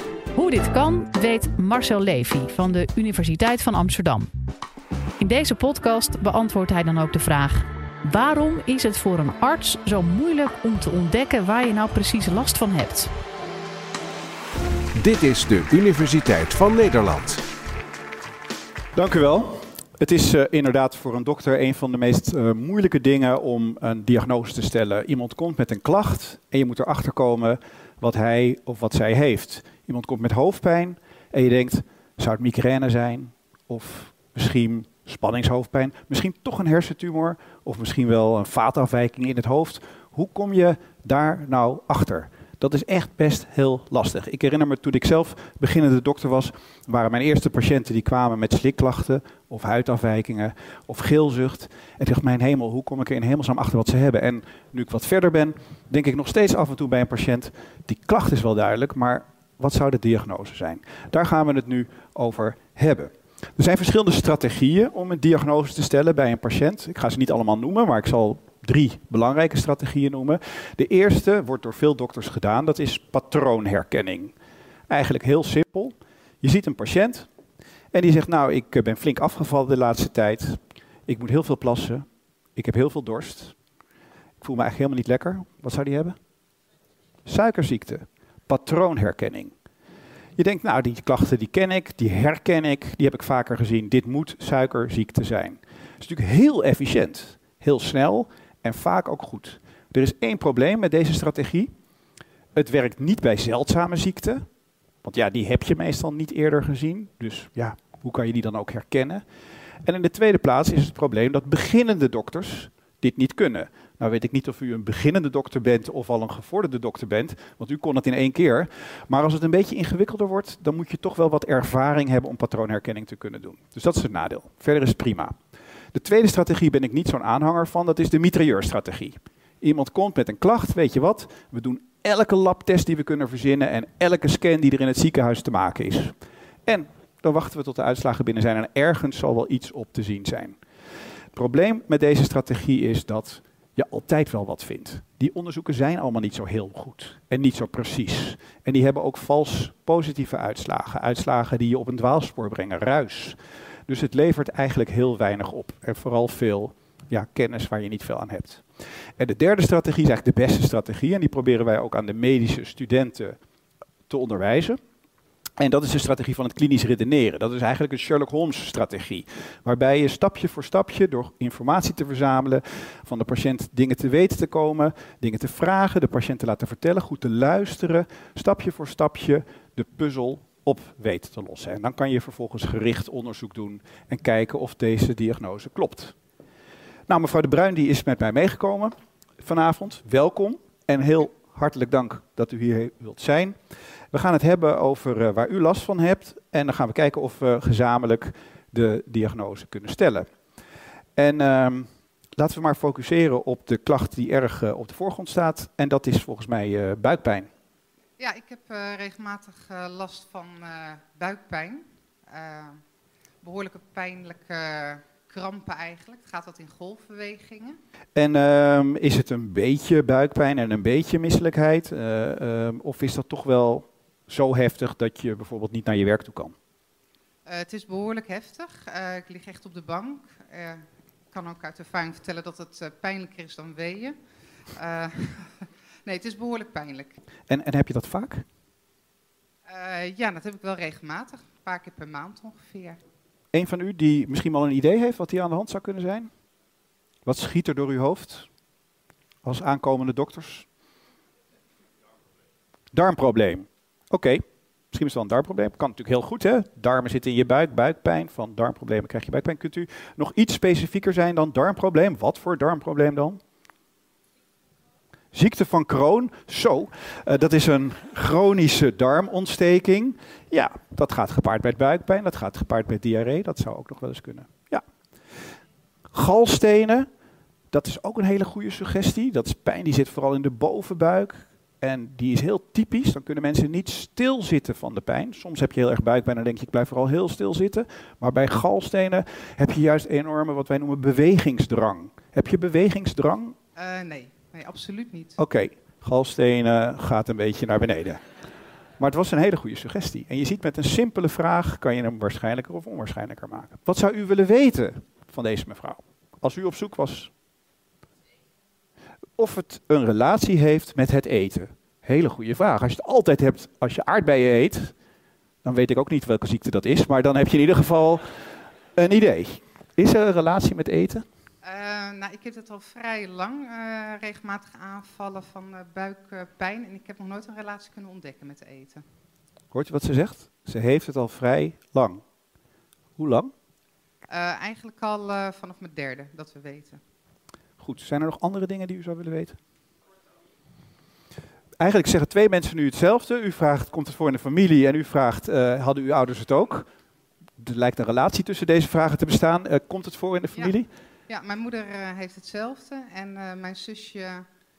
Hoe dit kan, weet Marcel Levy van de Universiteit van Amsterdam. In deze podcast beantwoordt hij dan ook de vraag: waarom is het voor een arts zo moeilijk om te ontdekken waar je nou precies last van hebt? Dit is de Universiteit van Nederland. Dank u wel. Het is uh, inderdaad voor een dokter een van de meest uh, moeilijke dingen om een diagnose te stellen. Iemand komt met een klacht en je moet erachter komen wat hij of wat zij heeft. Iemand komt met hoofdpijn en je denkt, zou het migraine zijn? Of misschien spanningshoofdpijn? Misschien toch een hersentumor? Of misschien wel een vaatafwijking in het hoofd? Hoe kom je daar nou achter? Dat is echt best heel lastig. Ik herinner me toen ik zelf beginnende dokter was, waren mijn eerste patiënten die kwamen met slikklachten of huidafwijkingen of geelzucht. En dacht, mijn hemel, hoe kom ik er in hemelsnaam achter wat ze hebben? En nu ik wat verder ben, denk ik nog steeds af en toe bij een patiënt, die klacht is wel duidelijk, maar wat zou de diagnose zijn? Daar gaan we het nu over hebben. Er zijn verschillende strategieën om een diagnose te stellen bij een patiënt. Ik ga ze niet allemaal noemen, maar ik zal drie belangrijke strategieën noemen. De eerste wordt door veel dokters gedaan, dat is patroonherkenning. Eigenlijk heel simpel. Je ziet een patiënt en die zegt, nou, ik ben flink afgevallen de laatste tijd. Ik moet heel veel plassen. Ik heb heel veel dorst. Ik voel me eigenlijk helemaal niet lekker. Wat zou die hebben? Suikerziekte. Patroonherkenning. Je denkt, nou, die klachten die ken ik, die herken ik, die heb ik vaker gezien. Dit moet suikerziekte zijn. Het is natuurlijk heel efficiënt, heel snel en vaak ook goed. Er is één probleem met deze strategie. Het werkt niet bij zeldzame ziekten. Want ja, die heb je meestal niet eerder gezien. Dus ja, hoe kan je die dan ook herkennen? En in de tweede plaats is het probleem dat beginnende dokters dit niet kunnen. Nou weet ik niet of u een beginnende dokter bent of al een gevorderde dokter bent, want u kon het in één keer. Maar als het een beetje ingewikkelder wordt, dan moet je toch wel wat ervaring hebben om patroonherkenning te kunnen doen. Dus dat is het nadeel. Verder is het prima. De tweede strategie ben ik niet zo'n aanhanger van, dat is de mitrailleurstrategie. Iemand komt met een klacht, weet je wat, we doen elke labtest die we kunnen verzinnen en elke scan die er in het ziekenhuis te maken is. En dan wachten we tot de uitslagen binnen zijn en ergens zal wel iets op te zien zijn. Het probleem met deze strategie is dat je altijd wel wat vindt. Die onderzoeken zijn allemaal niet zo heel goed en niet zo precies. En die hebben ook vals positieve uitslagen. Uitslagen die je op een dwaalspoor brengen, ruis. Dus het levert eigenlijk heel weinig op. En vooral veel ja, kennis waar je niet veel aan hebt. En de derde strategie is eigenlijk de beste strategie. En die proberen wij ook aan de medische studenten te onderwijzen. En dat is de strategie van het klinisch redeneren. Dat is eigenlijk een Sherlock Holmes strategie. Waarbij je stapje voor stapje, door informatie te verzamelen, van de patiënt dingen te weten te komen, dingen te vragen, de patiënt te laten vertellen, goed te luisteren, stapje voor stapje de puzzel op weet te lossen. En dan kan je vervolgens gericht onderzoek doen en kijken of deze diagnose klopt. Nou, mevrouw De Bruin die is met mij meegekomen vanavond. Welkom en heel hartelijk dank dat u hier wilt zijn. We gaan het hebben over uh, waar u last van hebt en dan gaan we kijken of we gezamenlijk de diagnose kunnen stellen. En uh, laten we maar focuseren op de klacht die erg uh, op de voorgrond staat en dat is volgens mij uh, buikpijn. Ja, ik heb regelmatig last van buikpijn. behoorlijke pijnlijke krampen eigenlijk. Het gaat wat in golfbewegingen. En um, is het een beetje buikpijn en een beetje misselijkheid? Um, of is dat toch wel zo heftig dat je bijvoorbeeld niet naar je werk toe kan? Het is behoorlijk heftig. Ik lig echt op de bank. ik kan ook uit ervaring vertellen dat het pijnlijker is dan weeën. nee, het is behoorlijk pijnlijk. En, en heb je dat vaak? ja, dat heb ik wel regelmatig. Een paar keer per maand ongeveer. Een van u die misschien wel een idee heeft wat hier aan de hand zou kunnen zijn? Wat schiet er door uw hoofd als aankomende dokters? Darmprobleem. Oké, okay. misschien is het wel een darmprobleem. Kan natuurlijk heel goed, hè? Darmen zitten in je buik, buikpijn. Van darmproblemen krijg je buikpijn. Kunt u nog iets specifieker zijn dan darmprobleem? Wat voor darmprobleem dan? Ziekte van Crohn, zo, uh, dat is een chronische darmontsteking. Ja, dat gaat gepaard met buikpijn, dat gaat gepaard met diarree, dat zou ook nog wel eens kunnen. Ja. Galstenen, dat is ook een hele goede suggestie. Dat is pijn die zit vooral in de bovenbuik. En die is heel typisch. Dan kunnen mensen niet stilzitten van de pijn. Soms heb je heel erg buikpijn en denk je, ik blijf vooral heel stil zitten. Maar bij galstenen heb je juist enorme, wat wij noemen, bewegingsdrang. Heb je bewegingsdrang? Uh, nee. Nee, absoluut niet. Oké, galstenen gaat een beetje naar beneden. Maar het was een hele goede suggestie. En je ziet met een simpele vraag kan je hem waarschijnlijker of onwaarschijnlijker maken. Wat zou u willen weten van deze mevrouw? Als u op zoek was. Of het een relatie heeft met het eten. Hele goede vraag. Als je het altijd hebt, als je aardbeien eet, dan weet ik ook niet welke ziekte dat is. Maar dan heb je in ieder geval een idee. Is er een relatie met eten? Uh, nou, ik heb het al vrij lang, uh, regelmatig aanvallen van uh, buikpijn. En ik heb nog nooit een relatie kunnen ontdekken met eten. Hoort je wat ze zegt? Ze heeft het al vrij lang. Hoe lang? eigenlijk al vanaf mijn derde, dat we weten. Goed, zijn er nog andere dingen die u zou willen weten? Eigenlijk zeggen twee mensen nu hetzelfde. U vraagt, komt het voor in de familie? En u vraagt, hadden uw ouders het ook? Er lijkt een relatie tussen deze vragen te bestaan. komt het voor in de familie? Ja. Ja, mijn moeder uh, heeft hetzelfde. En uh, mijn zusje,